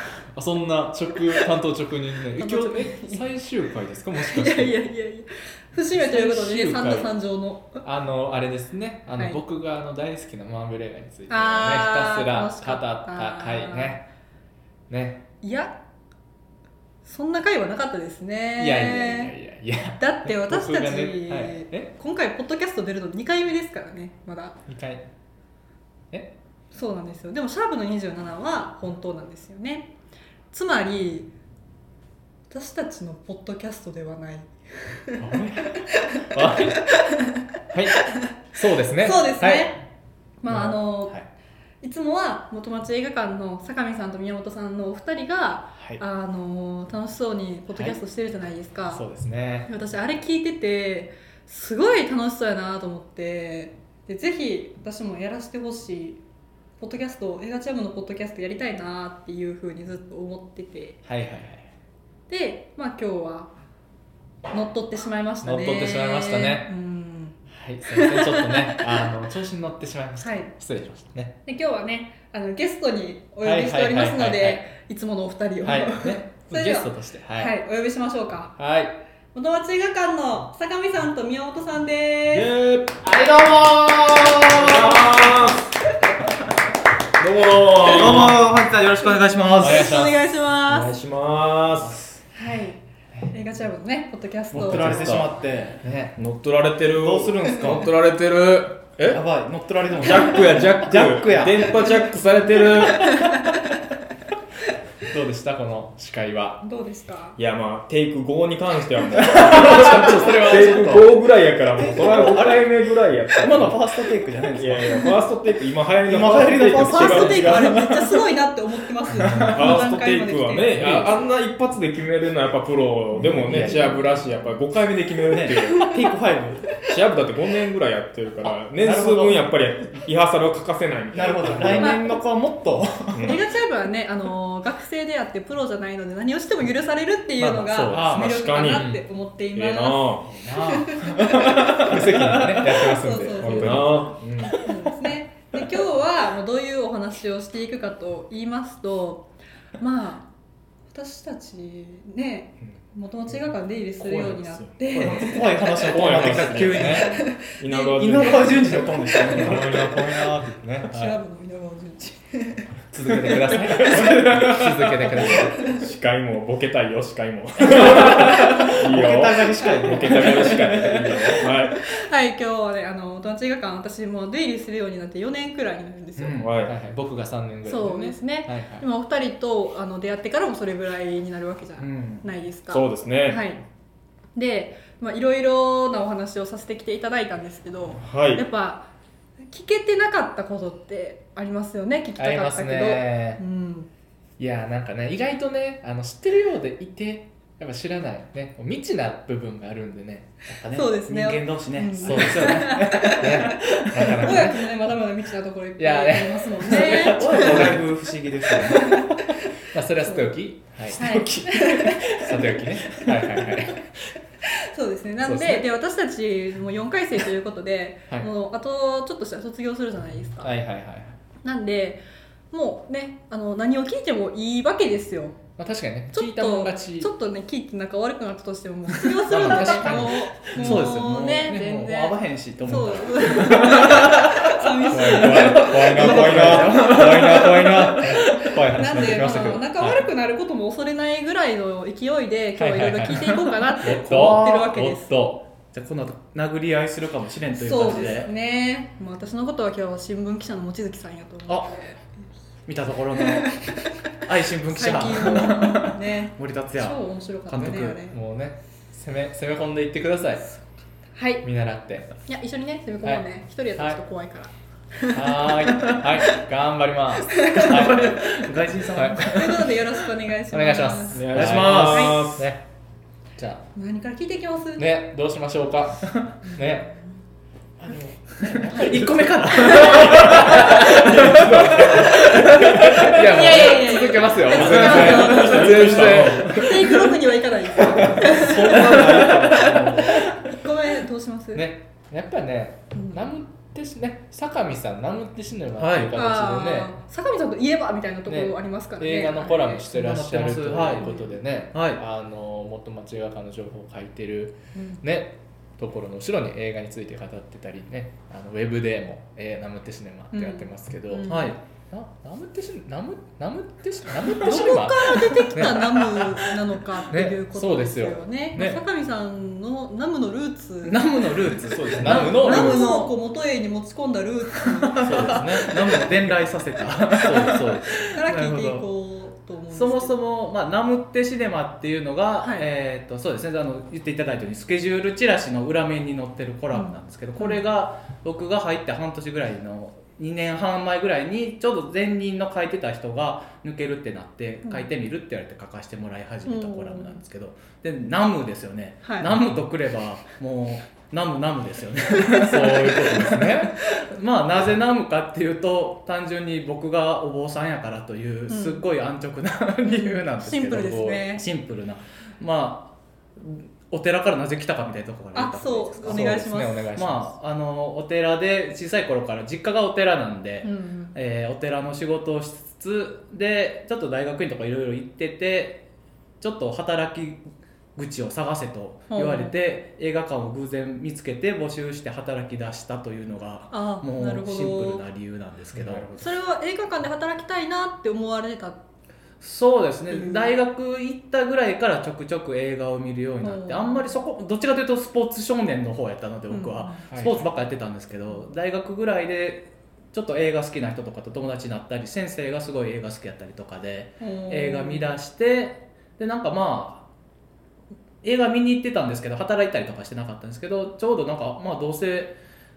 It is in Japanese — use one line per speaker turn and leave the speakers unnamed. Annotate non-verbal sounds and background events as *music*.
あそんな
*laughs*
直担当直人ね、え今
担
日
当直人
え最終回ですかもし
い
か
や
し
いや
て。
いやいや節目ということでね
最終
三
回
田三条の
あのあれですね、あの、
はい
僕があの大好きなマーベル映画について、ね、ひ
あー
た
楽し
す
からっ
語
た
った回ね。ね、
いやそんな回はなかったですね
いやいやいやいやいや。
だって私た
僕
ち、
がねはいえ
今回ポッドキャスト出るの2回目ですからねまだ
二回。え、
そうなんですよでもシャープの27は本当なんですよねつまり私たちのポッドキャストではない、
あれあれはい、そうですね。
そうですね、
はい
まああの、
はい
い、つもは元町映画館の坂見さんと宮本さんのお二人が、
はい、
あの楽しそうにポッドキャストしてるじゃないですか、
そうですね。
私あれ聞いててすごい楽しそうやなと思ってでぜひ私もやらせてほしいポッドキャスト映画チャムのポッドキャストやりたいなっていうふうにずっと思ってて
はいはいはい。
でまあ今日は乗っ取ってしまいましたね
乗っ取ってしまいましたね
うん
はい、すい
*laughs*
ません、ちょっとね、あの調子に乗ってしまいました。
はい
失礼しましたね。
で今日はねあのゲストにお呼びしておりますの
はいはいはいはいは
でいつものお二人を
はい、
それ
ね、
で
ゲ
は
ストとして、は。
*laughs* はいいお呼びしましょうか
はい、
元町映画館の坂見さんと宮本さん
イ
です
エーイはい、どうもー。どうも
どうも本日はよろしくお願いしま
お願い
す。
しま
お
す
願いします
します。
はい。映画チャブのね、ポッドキャスト
乗っ取られてしまって。
ー。ね、
乗っ取られてる。どうするんですか。
乗っ取られてる。え、
やばい、乗っ取られても。
ジャックやジャック
ジャックや
電波ジャックされてる
どうでした、この司会は。
どうですか
いやまあテイク5に関して
*laughs*
はもう
ちょっとそれは
テイ
ち
ク
ょっと。
5ぐらいやからもうそれは5回目ぐらいやから
*laughs* 今のファーストテイクじゃないで
い
すか。
やいやファーストテイク今流行りの
今流行りの
ファーストテイクあ
違う違
れ
う
めっちゃすごいなって思ってます。ファ
ファーストテイクはね
うん
ああんな一発で決めるのはやっぱプロでも
いやいや
ねチアブらしいやっぱ5回目で決めるっていう
テイクファイ
チアブだって5年ぐらいやってるから年
なる
数
ほど
分やっぱりリハーサルは欠かせないみ
ブ。
た
ないる
な
ほど。来年の子はもっと。
うん
映画チャブはね、あのー学生であってプロじゃないので何をしても許されるっていうの
ま
が
あまあそう
魅力か
確
な
か
っ
に
て思ってい
ええな
ま
あ
無責任でね、やってますん
そうそうそ
で、
う
本
ええ
当に。
なあうん
す。そうですね。で今日はもうどういうお話をしていくかと言いますと、まあ私たちね、元々映画館出入りするようになって、
怖い話のトーンになってきた。急に。
ね稲川
稲川淳二のトーンでした
怖い
ね。
な、怖いなーってね。
チ
はい
ャブの皆川淳一。
続けてください。続けてください。
司会もボケた *laughs* いよ司会もいい
ボケ
よ
たがりしかい
ボ
ね。
ケたいよ司会いいよはい
はい、今日はね、あの友達映画館、私もう出入りするようになって4年くらいになるんですよ。
うん
はい
はい、僕が3年ぐらいだよね
そうですね。
はいはい
今お二人とあの出会ってからもそれぐらいになるわけじゃ
うん
ないですか。
そうです
は
ね
い。で、まあいろいろなお話をさせてきていただいたんですけど、
はい、
やっぱ聞けてなかったことってありますよね。聞きた
あり
か
ま
った
す
けど。
ね
うん。
いやなんかね意外とねあの知ってるようでいてやっぱ知らないねもう未知な部分があるんでね
そうですね
人間同士ね。
うん
そう *laughs* ですよねねなかなか
親
ね
子もね、まだまだ未知なところいっぱ
いや
い
ね
ありますもんね。
*laughs*
だいぶ不思議ですよね。
まあそれはさておきはいさ *laughs*
はい。
ておきねはいはいはい
そうですね。なんで
そうですね
で私たちも4回生ということで、
はい
もうあとちょっとしたら卒業するじゃないですか。
はいはいはい
なんでもうねあの何を聞いてもいいわけですよ
まあ確かにね
ち
聞
ょ
い
った
もん
と
勝ち
ちょっとね聞いて仲悪くなったとしてももう卒業するの
確
か
かに
もう
そうですよ。も
も
う
う
ね
ね全
もう会わ
然
へんしと
そ
思
う
う。
寂し
怖い怖いな怖いな怖いな怖いな怖い
いな
話に
ん
なって
で
きましたけ
まあ
ど
仲悪くなることも恐れないぐらいの勢いで今日はいろいろ聞いていこうかなって
お
思
っ
ってる
と
わけです
おっ
じゃあこの後殴り合いするかもしれんという
そ
感
う
じ
です
で
ねもう私のことは今日は新聞記者の望月さんやと思う
あ見たところの愛新聞記
最
者
近もね
森達
超
也。
面白かったね
監督
あれ
ともうね攻め攻め込んでいってください
はい
見習って
いや一緒にね攻め込もうね一人やったらちょっと怖いから
はーいはい頑張りますは
外人さん、
い、はい
ということでよろしくお願いします。
お願いします。
お
願いします
ます、
ね。じゃ
何から聞いていきます
あ、。ね、どうしましょうか。ね。
1個目から
やっぱね
うん
ナムテシね坂見さんナムテシヌマ
はい
っていう形でね、
あー坂見さんといえばみたいなところありますからね
映画のコラムしてらっしゃるという
はい
ことでね、
はい
あの元町映画館の情報を書いてる
うん
ねところの後ろに映画について語ってたりねあのウェブでも、えーナムテシネマってやってますけど、
うん
はい
なナムテシナムナムテシナムテシネマ
出てきたナムなのかっていうことですよね
ねそうですよね
まあ坂見さんのナムのルーツ
ナムのルーツそうです
ナムの
ナ
ルー
ム
ツ
のこう元栄に持ち込んだルーツか
そうですね
ナムを伝来させた
そうそうです
ら聞いていこうと思うんですけ
*laughs* そ
ど
もそも、まあ、ナムってシネマっていうのが、
はい
えー、とそうですねあの言っていただいたようにスケジュールチラシの裏面に載ってるコラムなんですけど、これが僕が入って半年ぐらいの2年半前ぐらいにちょうど前任の書いてた人が抜けるってなって
うん
書いてみるって言われて書かせてもらい始めたコラムなんですけど、でナムですよね、
はい
ナムとくればもうナムナムですよ *laughs* ね
そういうことですね
まあなぜなのかっていうと単純に僕がお坊さんやからというすっごい安直な理由なんですけど
シンプルですね
シンプルなまあお寺からなぜ来たかみたいなところから言った方がいいですか
あお願いします
そうでねお願いしま
まああのお寺で小さい頃から実家がお寺なんで、
うん
えーお寺の仕事をしつつでちょっと大学院とかいろいろ行っててちょっと働き口を探せと言われて、映画館を偶然見つけて募集して働き出したというのが
あ
も
なるほ
う
ど
シンプルな理由なんですけど
なるほど
それは映画館で働きたいなって思われた
そうです
うん
ね大学行ったぐらいからちょくちょく映画を見るようになって
うん
あんまりそこどっちかというとスポーツ少年の方やったので僕は
うん
スポーツばっかやってたんですけど大学ぐらいでちょっと映画好きな人とかと友達になったり先生がすごい映画好きやったりとかで映
映
画見出してでなんかまあ映画見に行ってたんですけど働いたりとかしてなかったんですけどちょうどなんかまあどうせ